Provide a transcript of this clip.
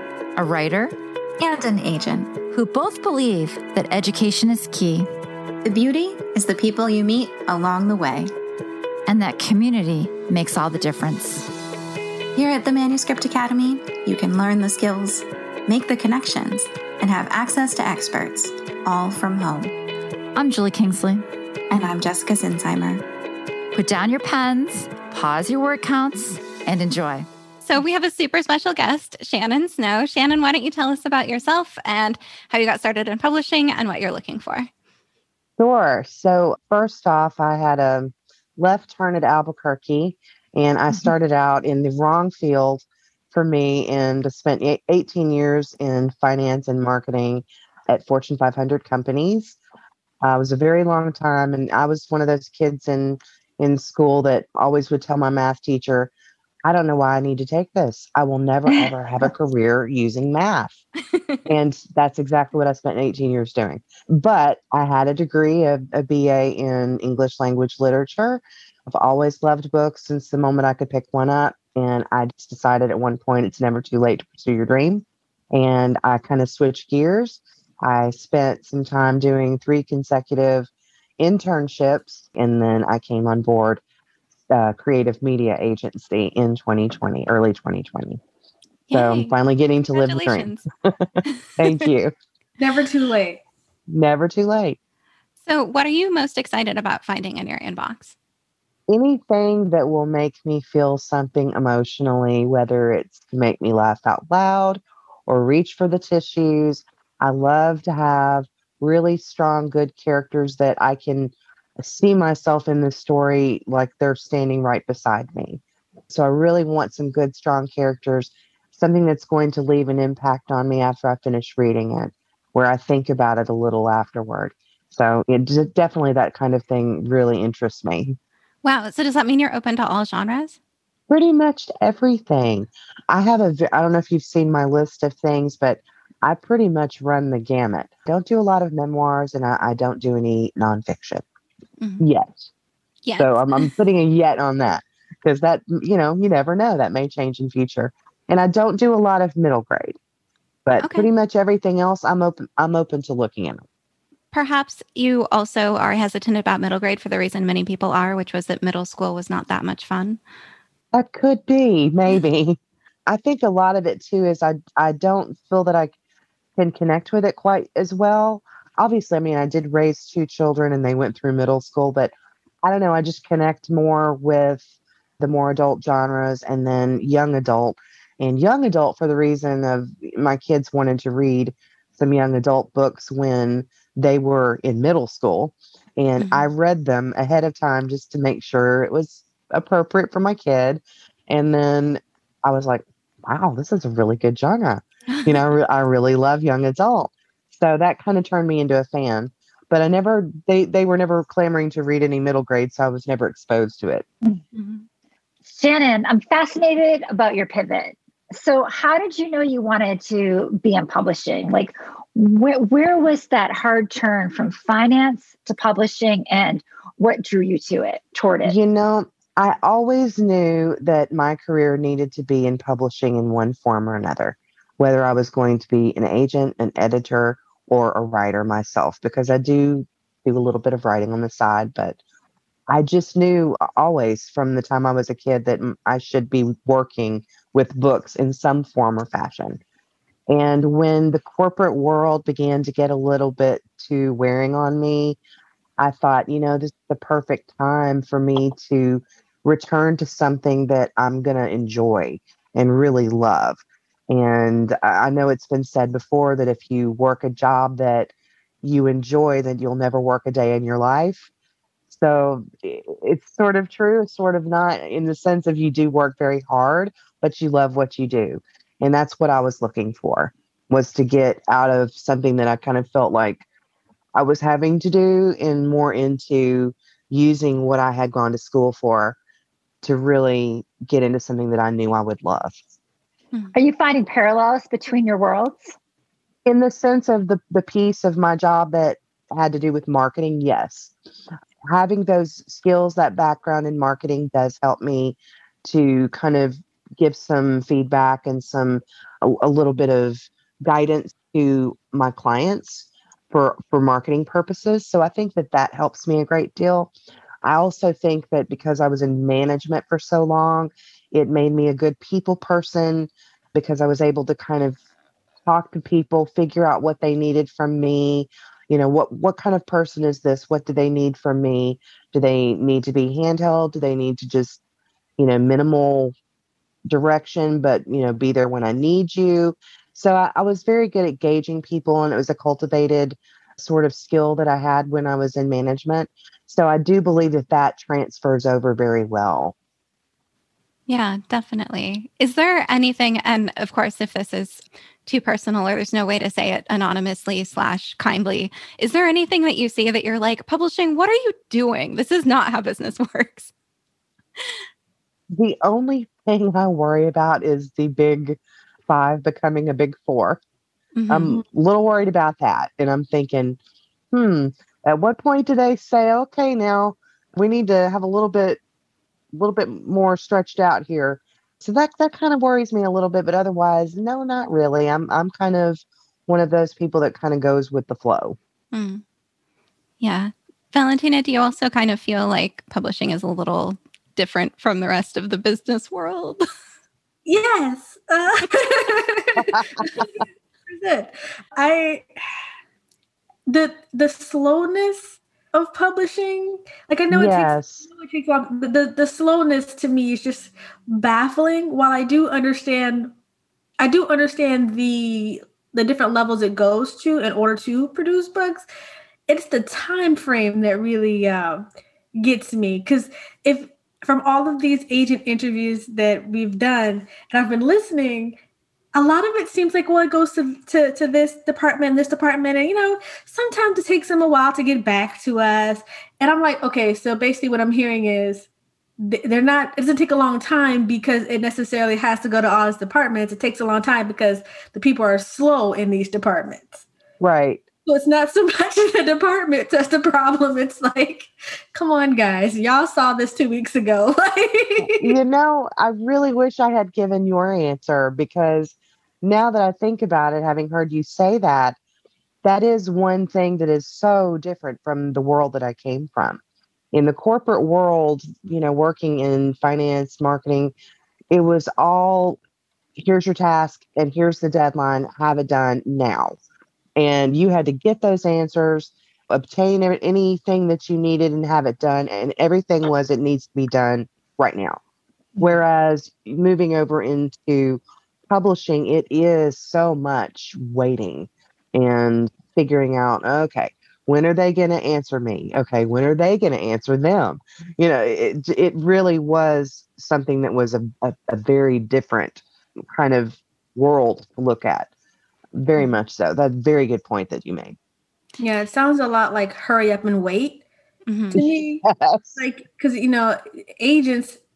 a writer and an agent who both believe that education is key. The beauty is the people you meet along the way, and that community makes all the difference. Here at the Manuscript Academy, you can learn the skills, make the connections, and have access to experts, all from home. I'm Julie Kingsley. And I'm Jessica Sinsheimer. Put down your pens pause your word counts, and enjoy. So, we have a super special guest, Shannon Snow. Shannon, why don't you tell us about yourself and how you got started in publishing and what you're looking for? Sure. So, first off, I had a left turn at Albuquerque and I mm-hmm. started out in the wrong field for me and spent 18 years in finance and marketing at Fortune 500 companies. Uh, it was a very long time, and I was one of those kids in in school that always would tell my math teacher, I don't know why I need to take this. I will never, ever have a career using math. and that's exactly what I spent 18 years doing. But I had a degree, a, a BA in English language literature. I've always loved books since the moment I could pick one up. And I just decided at one point it's never too late to pursue your dream. And I kind of switched gears. I spent some time doing three consecutive internships, and then I came on board uh, creative media agency in 2020, early 2020. Yay. So I'm finally getting to live the dream. Thank you. Never too late. Never too late. So, what are you most excited about finding in your inbox? Anything that will make me feel something emotionally, whether it's to make me laugh out loud or reach for the tissues. I love to have really strong, good characters that I can see myself in the story like they're standing right beside me. So I really want some good, strong characters, something that's going to leave an impact on me after I finish reading it, where I think about it a little afterward. So it definitely that kind of thing really interests me. Wow. So does that mean you're open to all genres? Pretty much everything. I have a, I don't know if you've seen my list of things, but I pretty much run the gamut. Don't do a lot of memoirs and I, I don't do any nonfiction mm-hmm. yet. Yeah. So I'm, I'm putting a yet on that because that, you know, you never know. That may change in future. And I don't do a lot of middle grade, but okay. pretty much everything else I'm open, I'm open to looking at. Perhaps you also are hesitant about middle grade for the reason many people are, which was that middle school was not that much fun. That could be, maybe. I think a lot of it too is I I don't feel that I can connect with it quite as well. Obviously, I mean, I did raise two children and they went through middle school, but I don't know, I just connect more with the more adult genres and then young adult. And young adult for the reason of my kids wanted to read some young adult books when they were in middle school. And mm-hmm. I read them ahead of time just to make sure it was appropriate for my kid. And then I was like, wow, this is a really good genre you know, I, re- I really love young adult. So that kind of turned me into a fan. But I never, they, they were never clamoring to read any middle grade. So I was never exposed to it. Mm-hmm. Shannon, I'm fascinated about your pivot. So, how did you know you wanted to be in publishing? Like, where, where was that hard turn from finance to publishing, and what drew you to it, toward it? You know, I always knew that my career needed to be in publishing in one form or another whether I was going to be an agent, an editor, or a writer myself, because I do do a little bit of writing on the side, but I just knew always from the time I was a kid that I should be working with books in some form or fashion. And when the corporate world began to get a little bit too wearing on me, I thought, you know, this is the perfect time for me to return to something that I'm going to enjoy and really love. And I know it's been said before that if you work a job that you enjoy, then you'll never work a day in your life. So it's sort of true, sort of not in the sense of you do work very hard, but you love what you do. And that's what I was looking for was to get out of something that I kind of felt like I was having to do and more into using what I had gone to school for to really get into something that I knew I would love. Mm. Are you finding parallels between your worlds? In the sense of the, the piece of my job that had to do with marketing, yes. Having those skills, that background in marketing does help me to kind of give some feedback and some a, a little bit of guidance to my clients for for marketing purposes. So I think that that helps me a great deal. I also think that because I was in management for so long, it made me a good people person because I was able to kind of talk to people, figure out what they needed from me. You know, what what kind of person is this? What do they need from me? Do they need to be handheld? Do they need to just, you know, minimal direction, but you know, be there when I need you? So I, I was very good at gauging people, and it was a cultivated sort of skill that I had when I was in management. So I do believe that that transfers over very well. Yeah, definitely. Is there anything, and of course, if this is too personal or there's no way to say it anonymously slash kindly, is there anything that you see that you're like, publishing, what are you doing? This is not how business works. The only thing I worry about is the big five becoming a big 4 i Mhm. I'm a little worried about that. And I'm thinking, hmm, at what point do they say, okay, now we need to have a little bit, little bit more stretched out here? So that that kind of worries me a little bit, but otherwise, no, not really. I'm I'm kind of one of those people that kind of goes with the flow. Mm. Yeah. Valentina, do you also kind of feel like publishing is a little different from the rest of the business world? Yes. Uh, percent. I the the slowness of publishing. Like I know it takes yes. Know it takes long. The the slowness to me is just baffling. While I do understand, I do understand the the different levels it goes to in order to produce books. It's the time frame that really uh, gets me because if from all of these agent interviews that we've done and I've been listening, a lot of it seems like well it goes to, to, to this department this department and you know sometimes it takes them a while to get back to us. And i'm like okay so basically what i'm hearing is they're not it doesn't take a long time because it necessarily has to go to all these departments. It takes a long time because the people are slow in these departments. Right. so it's not so much the department that's the problem. It's like come on guys. Y'all saw this two weeks ago. You know, I really wish I had given your answer because now that I think about it, having heard you say that, that is one thing that is so different from the world that I came from. In the corporate world, you know, working in finance, marketing, it was all here's your task and here's the deadline, have it done now. And you had to get those answers, obtain anything that you needed and have it done. And everything was it needs to be done right now. Mm-hmm. Whereas moving over into publishing, it is so much waiting and figuring out, okay, when are they going to answer me? Okay, when are they going to answer them? You know, it, it really was something that was a, a, a very different kind of world to look at. Very much so. That's a very good point that you made. yeah it sounds a lot like hurry up and wait Mhm. to me Yes. like because you know agents